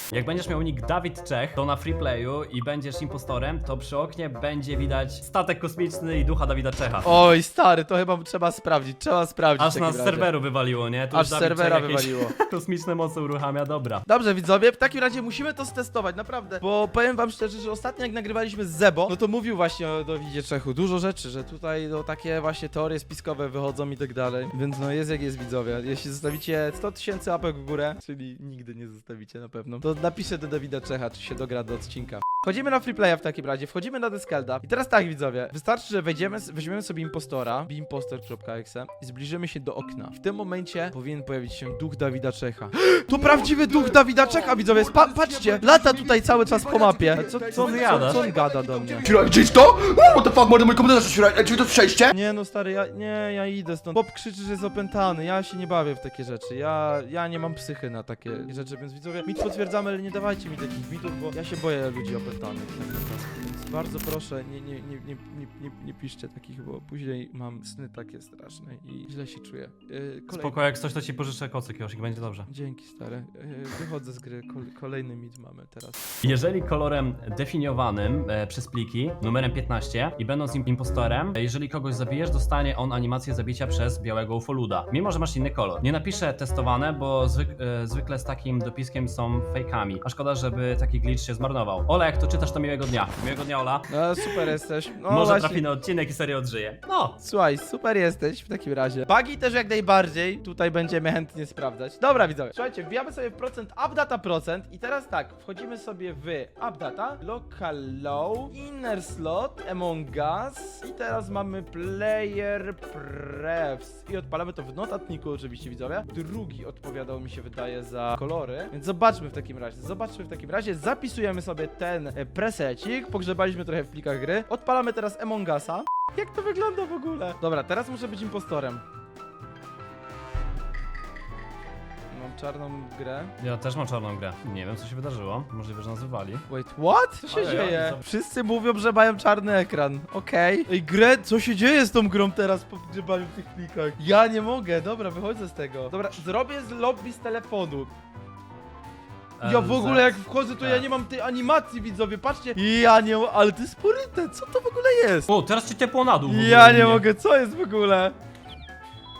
Jak będziesz miał nick Dawid Czech, to na freeplayu i będziesz impostorem, to przy oknie będzie widać statek kosmiczny i ducha Dawida Czecha. Oj, stary, to chyba trzeba sprawdzić. Trzeba sprawdzić. w Aż takim nas z razie. serweru wywaliło, nie? To Aż już Dawid serwera Czech jakieś wywaliło. Kosmiczne moce uruchamia, dobra. Dobrze, widzowie, w takim razie musimy to stestować, naprawdę. Bo powiem wam szczerze, że ostatnio jak nagrywaliśmy z Zebo, no to mówił właśnie o Dawidzie Czechu dużo rzeczy, że tutaj no, takie właśnie teorie spiskowe wychodzą i tak dalej. Więc no jest jak jest, widzowie. Jeśli zostawicie 100 tysięcy łapek w górę, czyli nigdy nie zostawicie na pewno, to napiszę do Dawida Czecha, czy się dogra do odcinka. Wchodzimy na freeplaya w takim razie, wchodzimy na Diskelda i teraz tak widzowie, wystarczy, że wejdziemy, weźmiemy sobie impostora, beimposter.exe i zbliżymy się do okna. W tym momencie powinien pojawić się duch Dawida Czecha. To prawdziwy duch Dawida Czecha, widzowie, pa patrzcie, lata tutaj cały czas po mapie. Co, co, co, ty co, co on gada do mnie? Shiraj, gdzieś to? What the fuck, mordy, mój komputer zaczął czy to słyszeliście? Nie no stary, ja, nie, ja idę stąd. Bob krzyczy, że jest opętany, ja się nie bawię w takie rzeczy, ja, ja nie mam psychy na takie rzeczy, więc widzowie, mit potwierdzamy, ale nie dawajcie mi takich mitów, bo ja się boję ludzi opętanych. Bardzo proszę, nie, nie, nie, nie, nie, nie, nie piszcie takich, bo później mam sny takie straszne i źle się czuję. Yy. Spoko, jak coś to ci pożyczę kocyk już i będzie dobrze. Dzięki stary, yy, wychodzę z gry, Kol kolejny mit mamy teraz. Jeżeli kolorem definiowanym e, przez pliki, numerem 15 i będąc im impostorem, e, jeżeli kogoś zabijesz, dostanie on animację zabicia przez białego ufoluda. Mimo, że masz inny kolor. Nie napiszę testowane, bo zwyk e, zwykle z takim dopiskiem są fejkami. A szkoda, żeby taki glitch się zmarnował. Ola, jak to czytasz, to miłego dnia. Miłego dnia, Ola. No super jesteś. No, Może właśnie. trafi na odcinek i serio odżyje. No. Słuchaj, super jesteś w takim razie. Bugi też jak najbardziej, tutaj będziemy chętnie sprawdzać. Dobra, widzowie, słuchajcie, wbijamy sobie w procent updata procent i teraz tak, wchodzimy sobie w updata, local low, inner slot, among us i teraz mamy player prefs i odpalamy to w notatniku oczywiście, widzowie. Drugi odpowiadał mi się wydaje za kolory, więc zobaczmy w takim razie, zobaczmy w takim razie, zapisujemy sobie ten e, presecik, pogrzebaliśmy trochę w plikach gry, odpalamy teraz among usa. Jak to wygląda w ogóle? Dobra, teraz muszę być impostorem. Mam czarną grę. Ja też mam czarną grę. Nie wiem, co się wydarzyło. Możliwe, że nas wywali. Wait, what? Co się Ojej, dzieje? Wszyscy mówią, że mają czarny ekran. Okej. Ej, grę, co się dzieje z tą grą teraz po grzebaniu w tych plikach? Ja nie mogę, dobra, wychodzę z tego. Dobra, zrobię z lobby z telefonu. Ja w ogóle jak wchodzę, to ja Tak. nie mam tej animacji, widzowie, patrzcie. Ja nie, ale to jest poryte, co to w ogóle jest? O, teraz ci ciepło na dół. w ogóle Ja u nie mnie. mogę, co jest w ogóle?